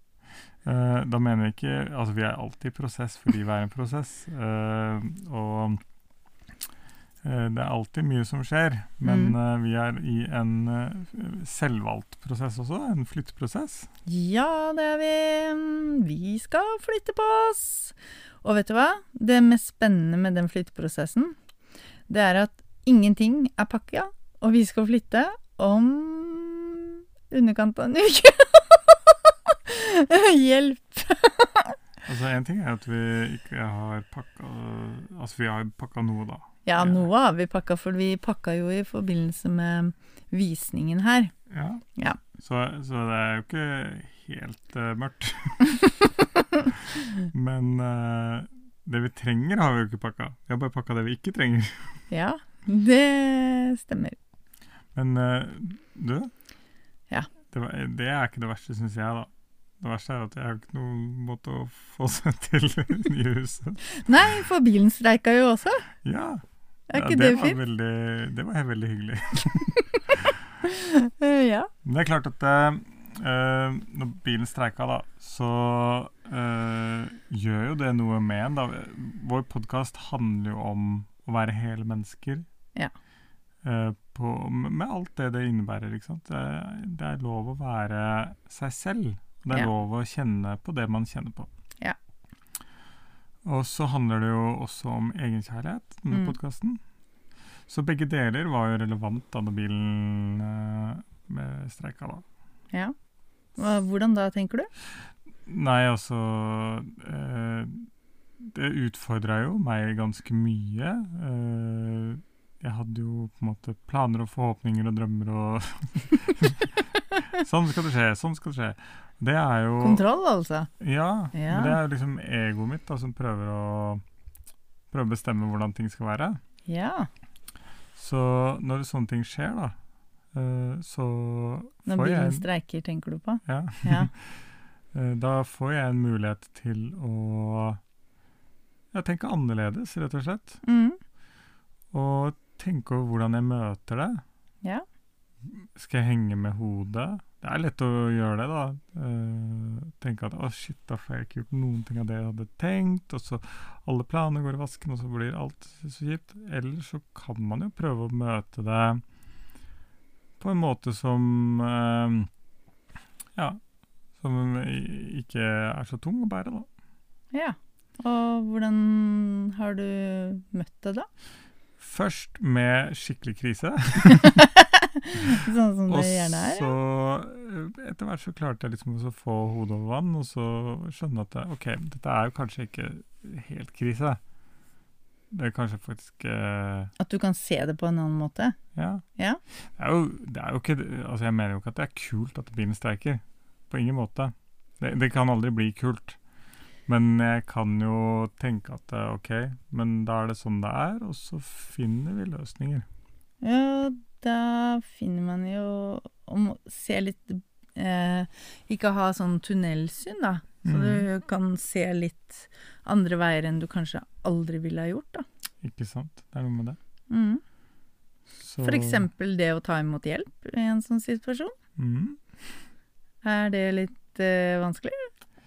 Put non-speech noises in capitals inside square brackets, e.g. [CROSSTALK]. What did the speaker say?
Eh, da mener jeg ikke Altså, vi er alltid i prosess fordi vi er i en prosess. eh, og eh, det er alltid mye som skjer, men eh, vi er i en eh, selvvalgt prosess også. En flytteprosess. Ja, det er vi. Vi skal flytte på oss. Og vet du hva? Det mest spennende med den flytteprosessen, det er at ingenting er pakka, og vi skal flytte om underkant av en uke. [LAUGHS] Hjelp! Altså, En ting er at vi ikke har pakka Altså, vi har pakka noe, da. Ja, Ja. noe har vi pakka, for vi pakka jo i forbindelse med visningen her. Ja. Ja. Så, så det er jo ikke helt eh, mørkt. Men eh, det vi trenger, har vi jo ikke pakka. Vi har bare pakka det vi ikke trenger. Ja, det stemmer. Men eh, du Ja. det, var, det er ikke det verste, syns jeg, da. Det verste er at jeg har ikke noen måte å få [LAUGHS] seg til det nye huset. Nei, for bilen streika jo også. Ja. Er Ja, ikke det var fint? Veldig, det var veldig hyggelig. Eh, Ja. Men det er klart at eh, eh, når bilen streika, da, så eh, gjør jo det noe med en. da. Vår podkast handler jo om å være hele mennesker. Ja. Eh, på, med alt det det innebærer. ikke sant? Det, er- det er lov å være seg selv. og Det er Ja. lov å kjenne på det man kjenner på. Ja. Og så handler det jo også om egenkjærlighet, denne Mm. podkasten. Så begge deler var jo relevant da når bilen eh, med streika, da. ja. Hva- Hvordan da, tenker du? Nei, altså eh, Det utfordra jo meg ganske mye. Eh, jeg hadde jo på en måte planer og forhåpninger og drømmer og [LAUGHS] Sånn skal det skje, sånn skal det skje. Det er jo Kontroll, altså. Ja. Ja. Men det er jo liksom egoet mitt da, som prøver å prøver å bestemme hvordan ting skal være. Ja. Så når sånne ting skjer, da, eh, så Når får bilen jeg streiker, tenker du [LAUGHS] på? ja. Ja. Eh, Da får jeg en mulighet til å ja, tenke annerledes, rett og slett. Mm. Og tenke over hvordan jeg møter det. Ja. Skal jeg henge med hodet? Det er lett å gjøre det, da. Eh, tenke at 'å, shit, da får jeg ikke gjort noen ting av det jeg hadde tenkt', og så alle planer går i vasken, og så blir alt så kjipt. Eller så kan man jo prøve å møte det på en måte som eh, Ja, som i- ikke er så tung å bære, da. ja. Og hvordan har du møtt det, da? Først med skikkelig krise. Sånn som Og det gjerne er? så eh, etter hvert så klarte jeg liksom også å få hodet over vann, og så skjønne at det, ok, dette er jo kanskje ikke helt krise. Det er kanskje faktisk eh, At du kan se det på en annen måte. ja. Ja. Det er jo, det er jo ikke Altså, jeg mener jo ikke at det er kult at bilen streiker. På ingen måte. Det, det kan aldri bli kult. Men jeg kan jo tenke at eh, ok, men da er det sånn det er, og så finner vi løsninger. Ja, da finner man jo om å se litt eh, Ikke ha sånn tunnelsyn, da. Så Mm. du kan se litt andre veier enn du kanskje aldri ville ha gjort, da. Ikke sant? Det er noe med det. Mm. Så, For eksempel det å ta imot hjelp i en sånn situasjon. Mhm. Er det litt eh, vanskelig?